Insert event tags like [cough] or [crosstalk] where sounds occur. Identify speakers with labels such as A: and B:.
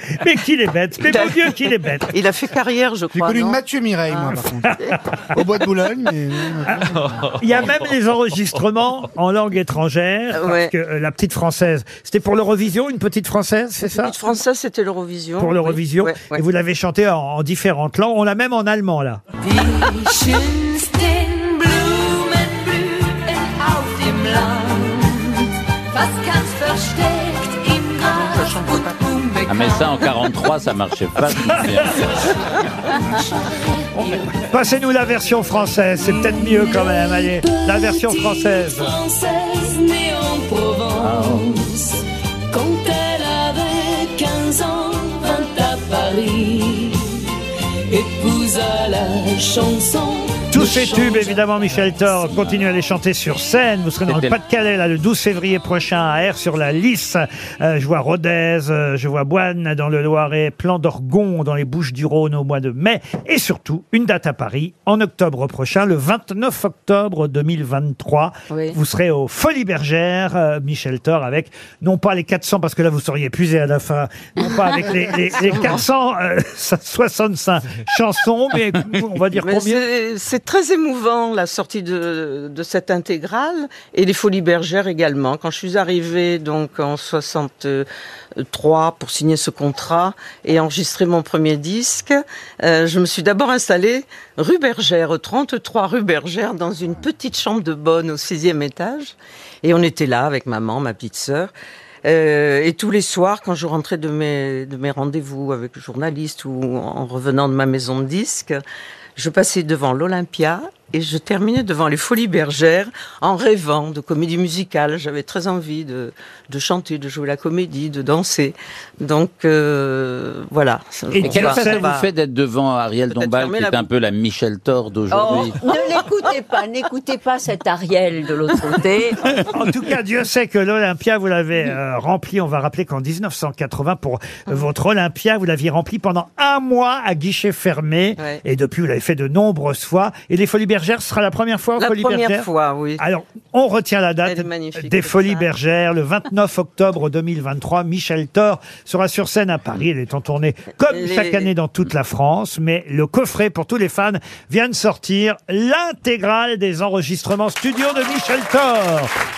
A: mais qu'il est bête, mais mon Dieu qu'il est bête.
B: Il a fait carrière, je
C: J'ai
B: crois.
C: connu une
B: non Ah.
C: Mathieu Mireille, moi, par contre. Au bois de Boulogne,
B: [laughs]
C: mais.
A: Il y a même les enregistrements en langue étrangère, parce
B: Ouais.
A: que euh, la petite française, c'était pour l'Eurovision, une petite française, c'est ça
B: Petite Française, c'était l'Eurovision.
A: hein Pour l'Eurovision,
B: Oui, ouais, ouais.
A: et vous l'avez chanté en, en différentes langues, on l'a même en allemand là.
D: Die schönsten Blumen blühen auf dem Land. Was ganz versteckt im Gras und
E: Ah, mais ça, en 43, ça marchait pas. je me souviens.
A: Passez-nous la version française, c'est peut-être mieux quand même, allez, la version française.
D: Française née en Provence, quand elle avait 15 ans, vint à Paris, épousa la chanson.
A: Tous ces tubes, évidemment,
B: Ah,
A: Michel Thor, continue à les chanter sur scène. Vous serez dans le Pas-de-Calais, là, le 12 février prochain, à Air, sur la Lys. Euh, je vois Rodez, euh, je vois Boine dans le Loiret, Plan d'Orgon dans les Bouches-du-Rhône au mois de mai. Et surtout, une date à Paris, en octobre prochain, le 29 octobre 2023.
B: Oui.
A: Vous serez au Folies Bergères, euh, Michel Thor, avec, non pas les 400, parce que là, vous seriez épuisé à la fin, non pas avec les,
B: [laughs]
A: les, les [laughs] 465 chansons, mais on va dire
B: Mais
A: combien
B: c'est- C'est très émouvant la sortie de, de cette intégrale et les Folies Bergères également. Quand je suis arrivée donc en 63 pour signer ce contrat et enregistrer mon premier disque, euh, je me suis d'abord installée rue Bergère, au 33 rue Bergère, dans une petite chambre de bonne au sixième étage. Et on était là avec maman, ma petite sœur. Euh, et tous les soirs, quand je rentrais de mes, de mes rendez-vous avec le journaliste ou en revenant de ma maison de disques, je passais devant l'Olympia et je terminais devant les Folies Bergères en rêvant de comédie musicale. J'avais très envie de, de chanter, de jouer la comédie, de danser. Donc euh, voilà.
E: Et quelle
B: ça
E: face elle vous fait d'être devant Ariel Dombal,
B: fermer
E: qui
B: la
E: est un peu la Michel Thor
F: Oh,
E: d'aujourd'hui
F: ne l'écoutez pas, n'écoutez pas cet Ariel de l'autre côté.
A: En tout cas, Dieu sait que l'Olympia, vous l'avez euh, rempli. On va rappeler qu'en 1980, pour euh, votre Olympia, vous l'aviez rempli pendant un mois à guichet fermé.
B: Ouais.
A: Et depuis, vous l'avez fait de nombreuses fois. Et les Folies Bergères, ce sera la première fois aux
B: La
A: Folies
B: première
A: Bergères
B: fois, oui.
A: Alors, on retient la date
B: Elle est magnifique,
A: des
B: cette
A: Folies
B: salle.
A: Bergères, le 29 octobre 2023. Michel Thor sera sur scène à Paris. Elle est en tournée comme
B: Les-
A: chaque année dans toute la France. Mais le coffret pour tous les fans vient de sortir l'intégrale des enregistrements studio de Michel Thor.